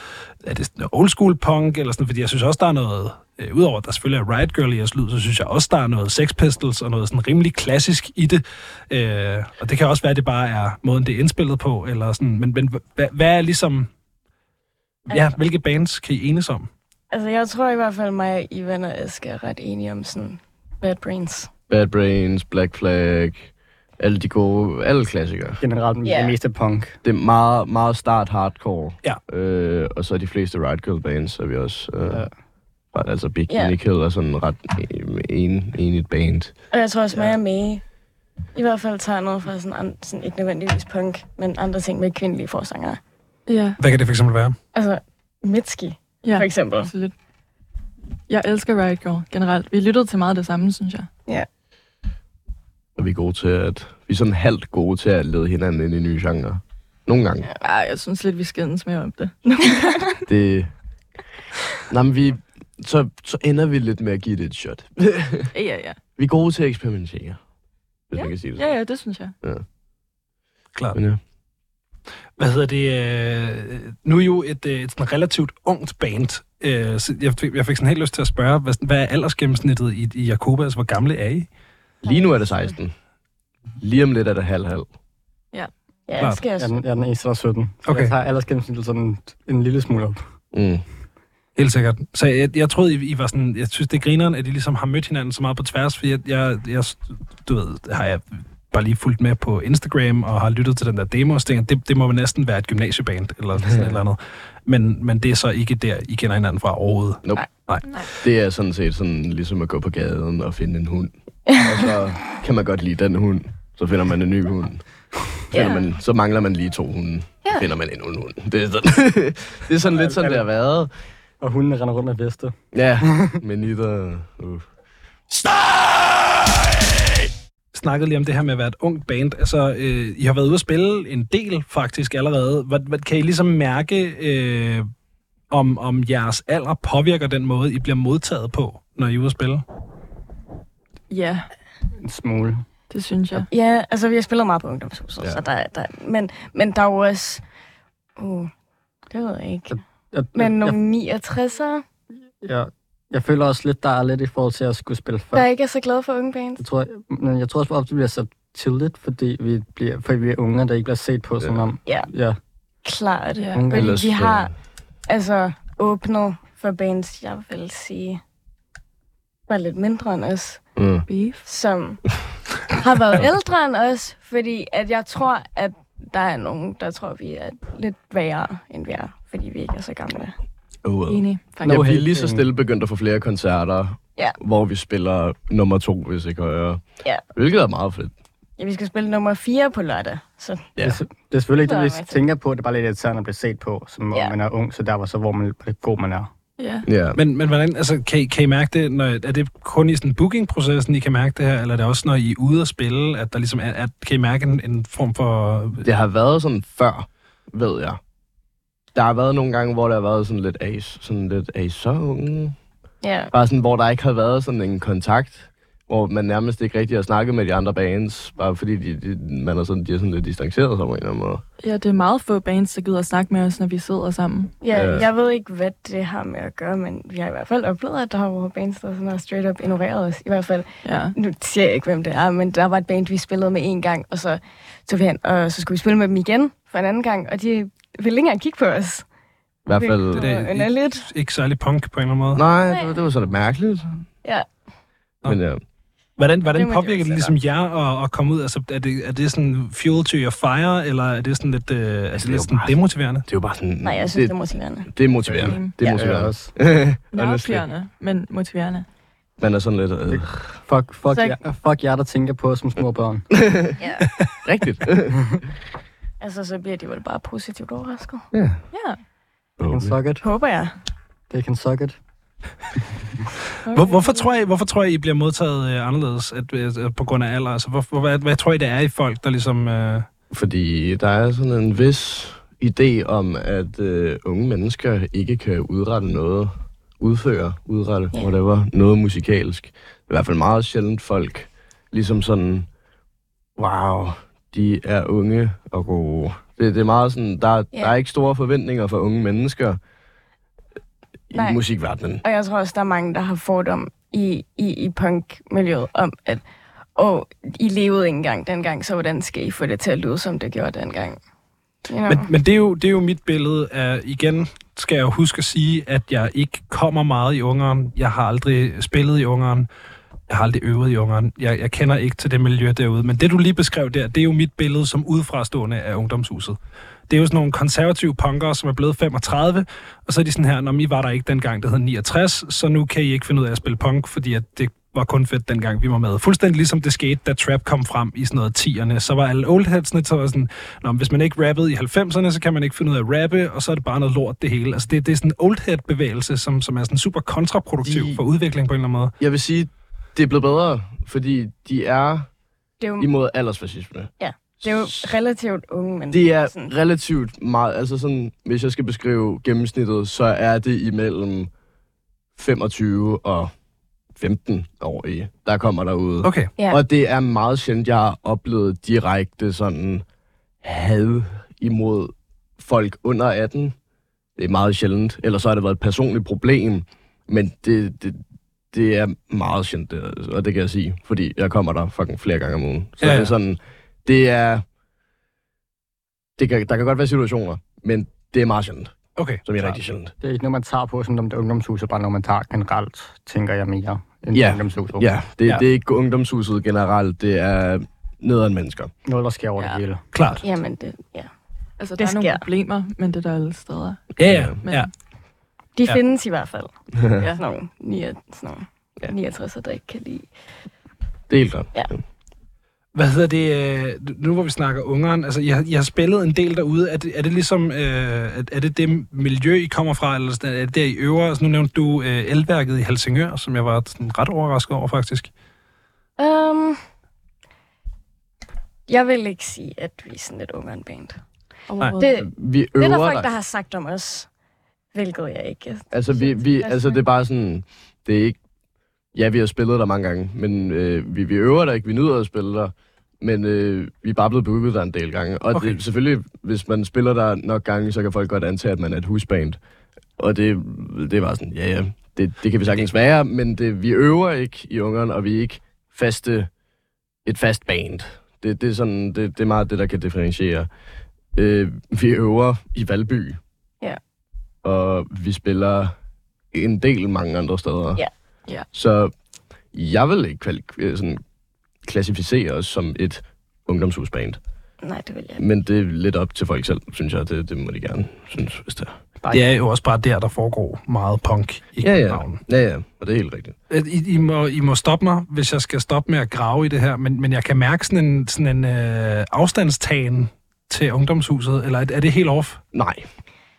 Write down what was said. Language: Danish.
er det sådan noget old school punk, eller sådan, fordi jeg synes også, der er noget, øh, udover at der selvfølgelig er Riot Girl i jeres lyd, så synes jeg også, der er noget Sex Pistols og noget sådan rimelig klassisk i det. Øh, og det kan også være, at det bare er måden, det er indspillet på, eller sådan, men, men hvad, hvad er ligesom, ja, hvilke bands kan I enes om? Altså, jeg tror i hvert fald, mig, Ivan og Aske er ret enige om sådan bad brains. Bad Brains, Black Flag, alle de gode, alle klassikere. Generelt yeah. Ja. det meste punk. Det er meget, meget start hardcore. Ja. Øh, og så er de fleste Riot Girl bands, er vi også... Øh, Ja. ja. ret, altså Big Ja. Nick Hill er sådan ret øh, en, enigt band. Og jeg tror også, mig og Mae i hvert fald tager noget fra sådan, an, sådan ikke nødvendigvis punk, men andre ting med kvindelige forsanger. Ja, Hvad kan det for eksempel være? Altså, Mitski, ja, for eksempel. absolut. Jeg elsker Riot Girl generelt. Vi lyttede til meget af det samme, synes jeg. Og vi er gode til at... Vi er sådan halvt gode til at lede hinanden ind i nye genrer. Nogle gange. Ej, jeg synes lidt, vi skændes mere om det. Det... Nej, men vi... Så, så ender vi lidt med at give det et shot. Ja, ja, ja. Vi er gode til at eksperimentere. Hvis man kan sige det. Ja, ja, det synes jeg. Klart. Men øh, ja. hvad hedder det, øh, nu er I jo et, øh, et sådan relativt ungt band. Øh, så jeg, fik- jeg fik sådan helt lyst til at spørge, hvad, sådan- hvad er aldersgennemsnittet i, i Jakoba? Altså, hvor gamle er I? Lige nu er det 16. Lige om lidt er det halv-halv. Ja, Klart. Aske er Jeg er også. den, jeg er den eneste, der er 17. Så Okay. jeg tager aldersgennemsnittet sådan en lille smule op. Mm. Helt sikkert. Så jeg, jeg troede, I, I var sådan... Jeg synes, det er grineren, at I ligesom har mødt hinanden så meget på tværs, fordi jeg, jeg, jeg du ved, har jeg bare lige fulgt med på Instagram og har lyttet til den der demo, og så tænker jeg, det, det må næsten være et gymnasieband eller sådan et eller andet. Men, men det er så ikke der, I kender hinanden fra overhovedet. Nope. Nej. Det er sådan set sådan, ligesom at gå på gaden og finde en hund. Og så kan man godt lide den hund. Så finder man en ny hund. Så, finder Ja. man, så mangler man lige to hunde. Ja. finder man endnu en hund. Det er sådan, det er sådan lidt sådan, det har været. Og hundene render rundt med veste. Ja, men i der... Uh. snakkede lige om det her med at være et ungt band. Altså, øh, I har været ude at spille en del faktisk allerede. Hvad, hvad, kan I ligesom mærke, øh, om, om jeres alder påvirker den måde, I bliver modtaget på, når I er ude at spille? Ja, En smule. det synes jeg. Ja, altså vi har spillet meget på ungdomshuset, Ja. ja. så der, der, men, men der er jo også... Uh, det ved jeg ikke. Jeg, Men jeg, nogle 69'ere, jeg, jeg, jeg føler også lidt, der er lidt i forhold til at skulle spille før. der ikke er så glade for unge bands. Jeg tror, men jeg tror også, at vi bliver så tidligt, fordi vi, bliver, fordi vi er unge, der ikke bliver set på som Ja. om... Ja. ja. Klart. Ja. Fordi Ellers, vi øh, har altså åbnet for bands, jeg vil sige, var lidt mindre end os. Mm. Beef. som har været ældre end os, fordi at jeg tror, at der er nogen, der tror, vi er lidt værre, end vi er, fordi vi ikke er så gamle. Uh. Enig, faktisk. Ja, vi er hate lige så thing. stille begyndt at få flere koncerter, Mm. Ja. hvor vi spiller nummer to, hvis ikke højere. Ja. Hvilket er meget fedt. Ja, vi skal spille nummer 4 på lørdag, så Ja. Det, er, se- det er selvfølgelig ikke Det er det, vi rigtigt. tænker på. Det er bare lidt irriterende at blive set på, som om Ja. man er ung, så der var så, hvor, man, hvor god man er. Ja. Ja. Men, men hvordan, altså, kan, I, kan I mærke det? Når, er det kun i sådan booking-processen, I kan mærke det her, eller er det også, når I er ude at spille, at der ligesom er, at, kan I mærke en, en form for... øh, Det har været sådan før, ved jeg. Der har været nogle gange, hvor der har været sådan lidt as, sådan lidt as så unge. ja. Bare sådan, hvor der ikke har været sådan en kontakt, hvor man nærmest ikke rigtig har snakket med de andre bands, bare fordi de, de, man er sådan, de er sådan lidt distanceret sig på en eller anden måde. ja, det er meget få bands, der gider at snakke med os, når vi sidder sammen. ja Ja. jeg ved ikke, hvad det har med at gøre, men vi har i hvert fald oplevet, at der har været bands, der sådan har straight up ignoreret os. I hvert fald, Ja. nu siger jeg ikke, hvem det er, men der var et band, vi spillede med en gang, og så tog vi hen, og så skulle vi spille med dem igen for en anden gang, og de ville ikke engang kigge på os. I hvert fald... Det er Det var underligt. Ikke særlig punk på en eller anden måde. Nej, det var, det var sådan lidt mærkeligt. Ja. Men ja. Hvordan, Det hvordan må det jeg påvirker jo det selv ligesom jer at, at komme ud? Altså, er, det, er det sådan fuel to your fire, eller er det sådan lidt, øh, er det Altså, det er jo lidt sådan bare- demotiverende? Det er jo bare sådan... Nej, jeg synes, det, det er motiverende. det, det er motiverende. Det er Ja. Ja, motiverende. også. Honestly. Nervepirrende, men motiverende. Man er sådan lidt... Øh, Fuck, fuck, Så- jer, fuck jer, der tænker på os som små børn. Ja. rigtigt. Altså, så bliver de vel bare positivt overrasket. ja. Ja. They can suck it. Håber jeg. They can suck it. Hvor, hvorfor, tror I, hvorfor tror I, I bliver modtaget øh, anderledes at, øh, på grund af alder? Altså, hvor, hvor, hvad, hvad tror I, det er i folk, der ligesom... Øh, Fordi der er sådan en vis idé om, at øh, unge mennesker ikke kan udrette noget, udføre, udrette, Ja. yeah. whatever, noget musikalsk. Det er I hvert fald meget sjældent folk, ligesom sådan, wow, de er unge og gode. Det, det er meget sådan, der, Ja. yeah. der er ikke store forventninger for unge mennesker i Nej. musikverdenen. Og jeg tror også, der er mange, der har fordom i, i, i punkmiljøet om, at og I levede ikke engang dengang, så hvordan skal I få det til at lyde, som det gjorde dengang? You know? Men, men det, er jo, det er jo mit billede af, igen skal jeg jo huske at sige, at jeg ikke kommer meget i Ungarn. Jeg har aldrig spillet i Ungarn. Jeg har aldrig øvet i Ungarn. Jeg, jeg kender ikke til det miljø derude. Men det, du lige beskrev der, det er jo mit billede som udefrastående af ungdomshuset. Det er jo sådan nogle konservative punkere, som er blevet 35, og så er de sådan her, når I var der ikke dengang, det hed 69, så nu kan I ikke finde ud af at spille punk, fordi at det var kun fedt dengang, vi var med. Fuldstændig ligesom det skete, da trap kom frem i sådan noget 10'erne. Så var alle oldheadsene, så var sådan, Nå, men hvis man ikke rappede i 90'erne, så kan man ikke finde ud af at rappe, og så er det bare noget lort det hele. Altså det, det er sådan en oldhead-bevægelse, som, som er sådan super kontraproduktiv De- for udvikling på en eller anden måde. Jeg vil sige, det er blevet bedre, fordi de er det, er jo, imod aldersfascisme. Ja, det er jo relativt unge, men Det er sådan, relativt meget, altså sådan, hvis jeg skal beskrive gennemsnittet, så er det imellem 25 og 15 år i, der kommer derude. Okay, Ja. Og det er meget sjældent, jeg har oplevet direkte sådan had imod folk under 18. Det er meget sjældent, ellers så har det været et personligt problem, men det, det, det er meget sjældent, det er- og det kan jeg sige, fordi jeg kommer der fucking flere gange om ugen. Så Ja, ja. ja. det er sådan, det er, det kan, der kan godt være situationer, men det er meget sjældent, okay. som er Klart. rigtig sjældent. Det er ikke noget, man tager på, som om det er ungdomshus, og bare noget, man tager generelt, tænker jeg mere, end Ja. yeah. ungdomshus. Ja, det, Ja. ja. det er ikke ungdomshuset generelt, det er nederen mennesker. Noget, der sker over Ja. det hele. Klart. Jamen, det, ja. Altså, der Det er nogle sker. problemer, men det er der alle steder. Ja, ja, Men Øhm, ja. De Ja. ja. findes i hvert fald. Ja. Sådan nogle, 69, sådan nogle Ja. 69, der ikke kan lide. Det er helt klart. Ja. Hvad hedder det, øh, nu hvor vi snakker Ungarn, altså jeg, jeg har spillet en del derude, er det, er det ligesom, øh, er, er det det miljø, I kommer fra, eller sådan, er det der, I øver? Altså, nu nævnte du øh, elværket i Helsingør, som jeg var sådan, ret overrasket over faktisk. Um, jeg vil ikke sige, at vi er sådan lidt ungeren band. Overhovedet. Det, Vi det er der øver folk, dig. der har sagt om os, hvilket jeg ikke. Altså, vi, vi, tilfreds altså, med. det er bare sådan, det er ikke... Ja, vi har spillet der mange gange, men øh, vi, vi øver der ikke, vi nyder at spille der, men øh, vi er bare blevet booket der en del gange. Og okay. Okay. det, selvfølgelig, hvis man spiller der nok gange, så kan folk godt antage, at man er et husband. Og det, det er bare sådan, ja ja, det, det kan vi sagtens være, men det, vi øver ikke i Ungarn, og vi er ikke faste, et fast band. Det, det, er sådan, det, det er meget det, der kan differentiere. Øh, vi øver i Valby, og vi spiller en del mange andre steder. Ja. Ja. Så jeg vil ikke kvali- øh, sådan klassificere os som et ungdomshusband. Nej, det vil jeg ikke. Men det er lidt op til folk selv, synes jeg. Det, det må de gerne synes, hvis det er. Ej. Det er jo også bare der, der foregår meget punk i Ja, ja. København. Ja, ja. Og det er helt rigtigt. at Øh, I, I, må, I må stoppe mig, hvis jeg skal stoppe med at grave i det her, men, men jeg kan mærke sådan en, sådan en øh, afstandstagen til ungdomshuset, eller er, er det helt off? Nej.